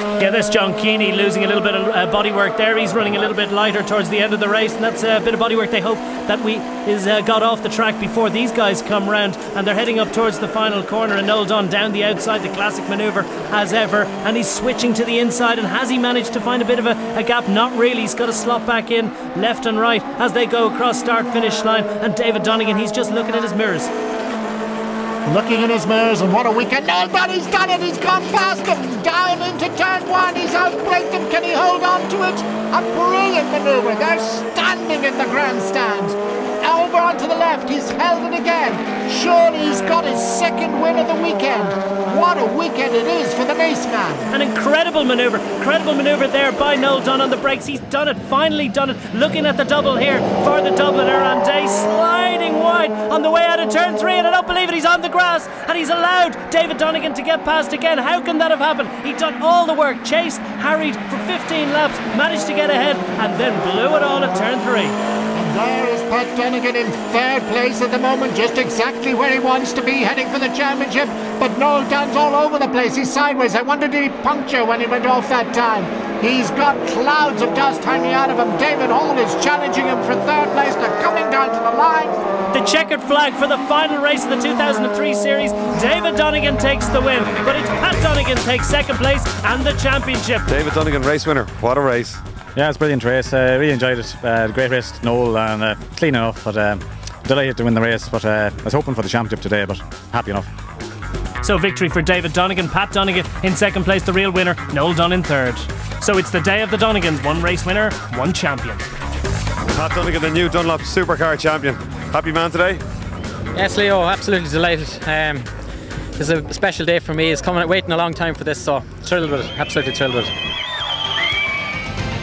Yeah, there's John Keeney losing a little bit of uh, body work there. He's running a little bit lighter towards the end of the race, and that's a bit of body work they hope that we is uh, got off the track before these guys come round, and they're heading up towards the final corner. And Noel Dunne down the outside, the classic manoeuvre as ever, and he's switching to the inside. And has he managed to find a bit of a, a gap? Not really. He's got to slot back in left and right as they go across start finish line. And David Donegan, he's just looking at his mirrors. Looking in his mirrors, and what a weekend. No, but he's done it. He's gone past him. Down into turn one. He's outbraked him. Can he hold on to it? A brilliant manoeuvre. They're standing in the grandstands. Over onto the left. He's held it again. Surely he's got his second win of the weekend. What a weekend it is for the Nice man. An incredible manoeuvre. Incredible manoeuvre there by Noel Dunne on the brakes. He's done it. Finally done it. Looking at the double here for the Dubliner on Day sliding wide on the way out of turn three. And I don't believe it. He's on the grass and he's allowed David Donegan to get past again. How can that have happened? He'd done all the work. Chased, harried for 15 laps, managed to get ahead, and then blew it all at turn three. And there is Pat Donegan in third place at the moment, just exactly where he wants to be, heading for the championship. But Noel Dunne's all over the place. He's sideways. I wonder did he puncture when he went off that time? He's got clouds of dust hanging out of him. David Hall is challenging him for third place. They're coming down to the line. The checkered flag for the final race of the 2003 series. David Donegan takes the win, but it's Pat Donegan takes second place and the championship. David Donegan, race winner. What a race. Yeah, it's a brilliant race. Uh, really enjoyed it. Uh, great race, Noel, and uh, clean enough. But um, delighted to win the race. But uh, I was hoping for the championship today, but happy enough. So victory for David Donegan, Pat Donegan in second place, the real winner, Noel Dunne in third. So it's the day of the Donegans, one race winner, one champion. Pat Donegan, the new Dunlop Supercar champion. Happy man today? Yes, Leo, absolutely delighted. Um, it's a special day for me. It's coming, waiting a long time for this, so thrilled with it. Absolutely thrilled with it.